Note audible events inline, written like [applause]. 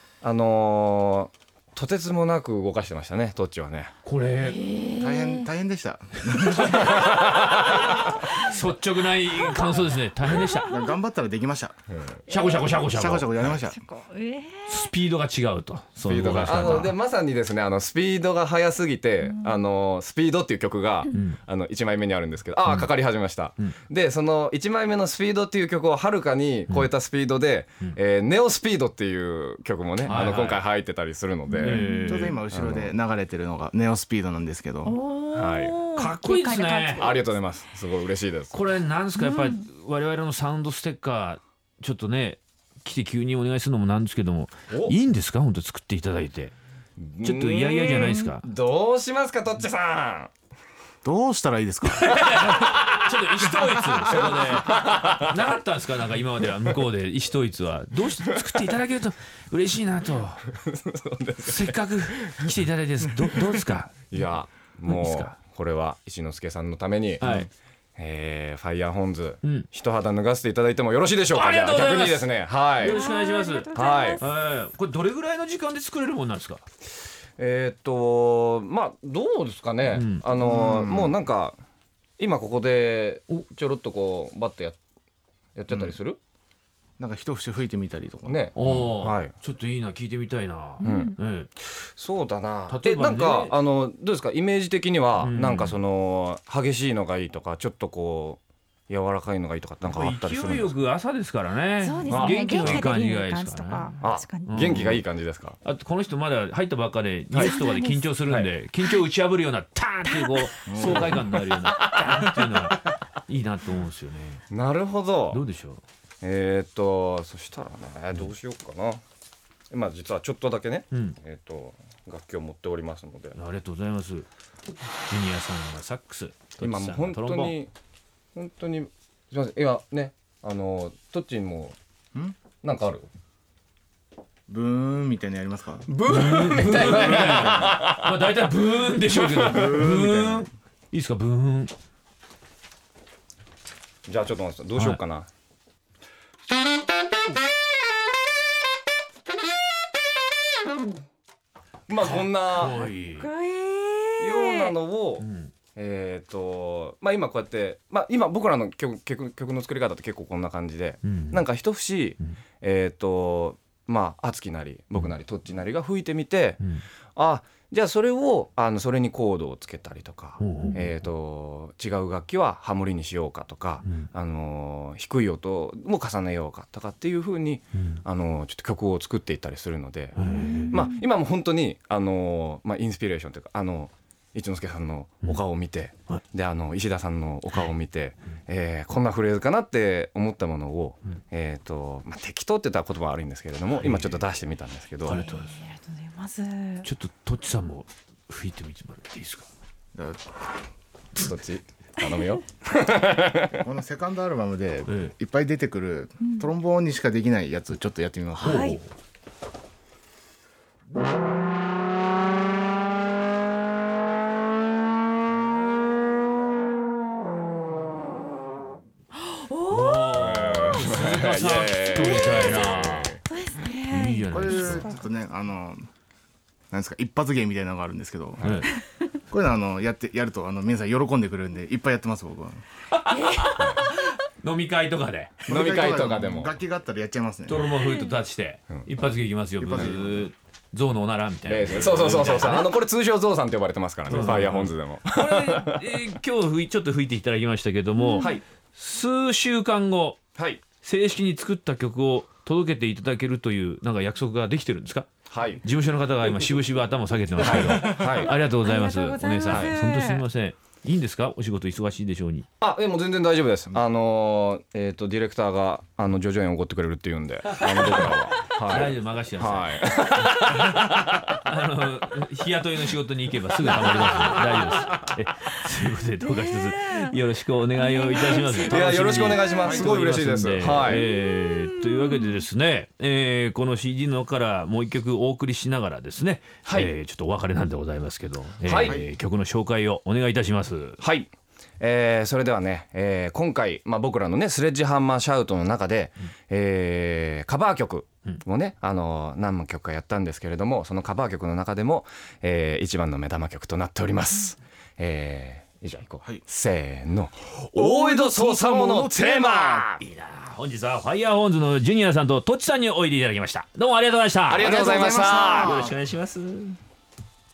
あのーとてつもなく動かしてましたねトッチはねこれ大変大変でした。率直ない感想ですね大変でした頑張ったらできました。シャコシャコシャコシシャャココシャコやりました。ええスピードが違うとススピードがあのでまさにですねあのスピードが速すぎて「あのスピード」っていう曲が、あの1枚目にあるんですけどああかかり始めました、でその1枚目の「スピード」っていう曲をはるかに超えたスピードで「えーネオスピード」っていう曲もね、はいはいあの今回入ってたりするので、ちょうど今後ろで流れてるのがネオスピードなんですけど、おーはいかっこいいですねありがとうございますすごい嬉しいですこれなんですかやっぱり我々のサウンドステッカーちょっとね来て急にお願いするのもなんですけどもおいいんですか本当作っていただいてちょっと嫌々じゃないですかうーんどうしますかとっちさどうしたらいいですか。ちょっと意思統一そこでなかったんですかなんか今までは向こうで意思統一はどうして作っていただけると嬉しいなと、せっかく来ていただいてですどどうですかんいや何ですもかうこれは一之輔さんのために、はいえーファイヤーホーンズ、ん一肌脱がせていただいてもよろしいでしょうかありがとうございますじゃあ逆にですねはいよろしくお願いしますありがとうございますはいこれどれぐらいの時間で作れるもんなんですかえーっとまあどうですかね、んあのもうなんか今ここでちょろっとこうバッとややっちゃったりする、 [laughs] なんか一節吹いてみたりとか。ねおお、はいちょっといいな聞いてみたいな、うんええそうだな例ええばなねんかあのどうですかイメージ的には、うんなんかその激しいのがいいとかちょっとこう柔らかいのがいいとかなんかあったりするん勢いでよすかく朝ですからねそうですね。元気のいい感じがいい元気で元気なです感じかとらかね。あ確かに。うん元気がいい感じですか、あとこの人まだ入ったばっかでニュースとかで緊張するんで緊張打ち破るようなターンっていうこう爽快感のあるよ [laughs] うなターンっていうのはいいなと思うんですよねなるほどどうでしょうえーっとそしたらねどうしようかなまあ実はちょっとだけね、うんえーっと楽器を持っておりますのでありがとうございますジュニアさんがサックス今もう本当に本当にすみません今ねあのトッチンもんなんかあるブーンみたいなのやりますか。ブーみたいなまあ大体ブーンでしょうけ [laughs] どブーンいいですかブーンじゃあちょっと待ってどうしようかな、まあこんなはいかっこいいようなのを、えっ、とまあ今こうやってまあ今僕らの曲曲曲の作り方って結構こんな感じで、うんなんか一節、えっ、とまあ敦貴なり僕なりトッチなりが吹いてみて、んあじゃあそれをあのそれにコードをつけたりとか、ほうほうえー、と違う楽器はハモリにしようかとか、んあのー低い音も重ねようかとかっていうふうに、んあのーちょっと曲を作っていったりするので、うんまあ、今も本当に、あのーまあ、インスピレーションというか、あの一之輔さんのお顔を見て、はであの石田さんのお顔を見て、えーこんなフレーズかなって思ったものを、えーとまあ、適当って言ったら言葉は悪いんですけれども今ちょっと出してみたんですけど。ありがとうございますありがとうございます。ちょっとトッチさんも吹いてみてもらっていいですかだかそっち頼むよ。らこのセカンドアルバムでえいっぱい出てくるトロンボーンにしかできないやつちょっとやってみます。はい。さっきとみたいなそうですね。いいじゃこないれでちすかょっとねあのなんですか一発芸みたいなのがあるんですけど、えこういうのあのやってやるとあの皆さん喜んでくれるんでいっぱいやってます僕は。え飲み会とかで飲み会とかでも楽器があったらやっちゃいますね。トロモフとタッチして一発でいきますよブ一発芸ー象のおならみたいなそうそうそうそうそう。あのこれ通称ゾウさんって呼ばれてますからね。ファイヤーホンズでも。これ、えー今日ふいちょっと吹いていただきましたけども、はい数週間後はい。正式に作った曲を届けていただけるというなんか約束ができてるんですかはい事務所の方が今しぶしぶ頭を下げてますけど、はいありがとうございますありがとうごおざい姉ますさん本当すみませんいいんですかお仕事忙しいでしょうにあでも全然大丈夫ですあのーえっ、とディレクターがあの叙々苑おごってくれるっていうんであの僕らはは大い丈夫任せてくださいはいあの日雇いの仕事に行けばすぐたまりますので大丈夫ですえということでどうか一つよろしくお願いをいたしますいやよろしくお願いしますすごい嬉しいです楽みにしておりまはいんえーというわけでですね、えーこの CD のからもう一曲お送りしながらですね、はいえーちょっとお別れなんでございますけど、えーはい曲の紹介をお願いいたします [laughs] はい、えーそれではね、えー今回、まあ、僕らのねスレッジハンマーシャウトの中で、えーカバー曲をね、あのー何曲かやったんですけれどもそのカバー曲の中でも、えー一番の目玉曲となっております。えー以上行こう、はいせーの大江戸捜査ものテーマ本日はファイヤーホーンズのジュニアさんとトッチさんにおいでいただきましたどうもありがとうございましたありがとうございましたよろしくお願いします